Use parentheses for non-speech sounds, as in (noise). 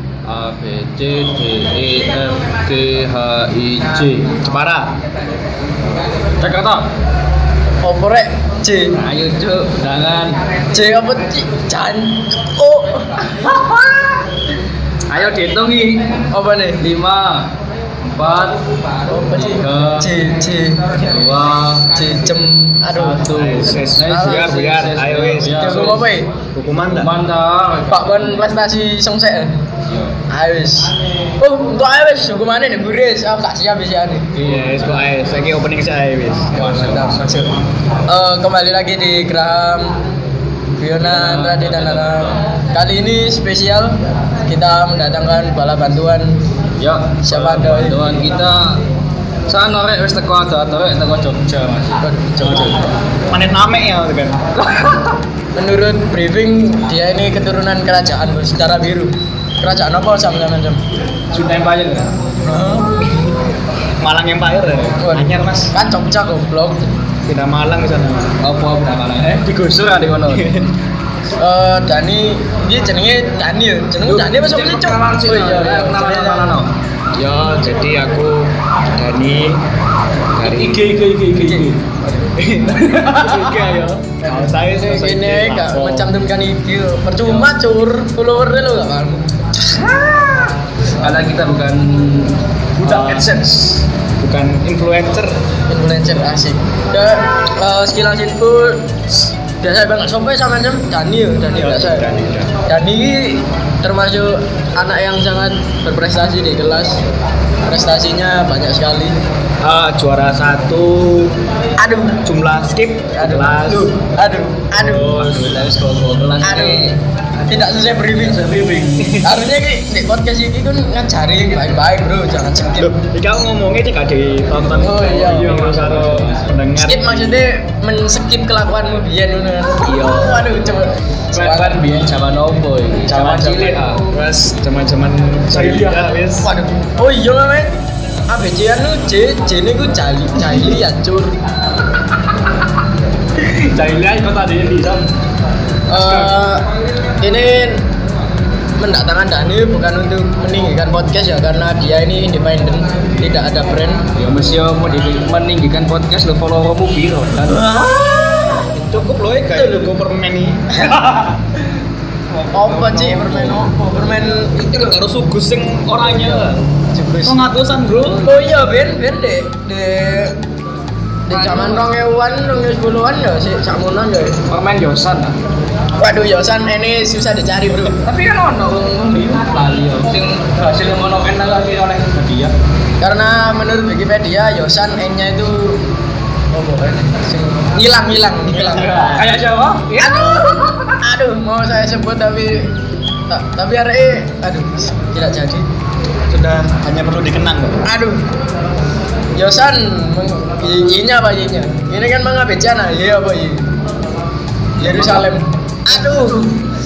A B C D E F G H I J Jepara Jakarta oprek C Ayo cuk jangan C apa C Jan O Ayo dihitung nih apa nih 5 4 apa sih? Tiga. C C 2 C Cem aduh Satu. Ayo, ses, Ayo, Eh, biar, ses, biar, ses, ayo, biar, wes. biar. Jago apa ya? Hukuman tak? Mantap Pak Bon prestasi sengsek ayo wis oh enggak ayo wis hukumannya nih buris aku tak siap wis ya nih Iya, wes, kok ayo. Saiki opening saya wes. Mantap, masuk. Eh, kembali lagi di Graham Fiona Andrade dan Aram. Kali ini spesial kita mendatangkan bala bantuan Ya, Siapa ada? Bantuan kita Saat norek wis teko ada norek teko Jogja Mas. Jogja. Manet namek ya itu kan. Menurut briefing dia ini keturunan kerajaan bos, secara biru. Kerajaan apa sama sama jam? Sudah yang banyak ya? Malang Empire. ya? Anyar Mas. Kan Jogja goblok. Tidak Malang di sana. Mas. Apa apa mana? Eh, digusur kan di (laughs) kono. Eh, Dani, dia jenenge Dani ya. Jenenge Dani apa sama Cok? Oh Eh, iya, iya. kenalan mana no? Ya, jadi aku Dani dari IG IG IG IG. Oke, ayo. (laughs) Kalau Nah, saya sih Nah, Oh. Ini gak lapo. mencantumkan IG percuma cur followernya lo gak paham Karena kita bukan Budak eh, AdSense. Bukan influencer. influencer asik dan uh, sekilas info biasa banget sampai sama jam Dani ya Dani Ya, biasa Dani, Dani. Dani ini termasuk anak yang sangat berprestasi di kelas prestasinya banyak sekali Ah, juara satu aduh jumlah skip aduh kelas. aduh aduh aduh Oh, Terus kalau bawa kelas aduh ini tidak sesuai briefing briefing harusnya ki di podcast ini kan ngajarin baik-baik bro jangan skip Loh, jika ngomongnya cek ada tonton. Oh, iya. karo pendengar. skip maksudnya men-skip kelakuanmu biyen ngono Iya. waduh coba Kan sekarang biar zaman nopo ini. Zaman cilik cilik ah. Wes, zaman-zaman Jahiliyah. jahiliyah, wes. waduh oh iya men ABC anu J J ini gue jali jali ya, hancur Jahiliyah itu tadi di Sam. Eh, ini mendatangkan Dani bukan untuk meninggikan podcast ya karena dia ini independen tidak ada brand Ya mesti yo mau di- meninggikan podcast lo followermu biro kan. Cukup loh, kayak logo permen ini. apa sih permen apa permen kan Itu harus sugus sing orangnya. Iya. jebus ngatusan bro. Oh iya, Ben, Ben deh, deh, deh zaman rong ewan, rong ewu sepuluhan ya, si samunan ya. Permen Yosan ah. Waduh, Yosan ini susah dicari bro. Tapi kan ono lali ya. yo sing hasil ngono kan lagi oleh media. Karena menurut Wikipedia, Yosan N-nya itu apa ya? Sing- hilang, hilang, hilang. Kayak siapa? Aduh, Ya. aduh, mau saya sebut tapi ta- tapi hari aduh tidak jadi. Sudah hanya perlu dikenang. Bro. Aduh, Yosan, meng- Y-nya apa Y-nya? Ini kan mengabecana, Y apa Y? Yerusalem. Aduh,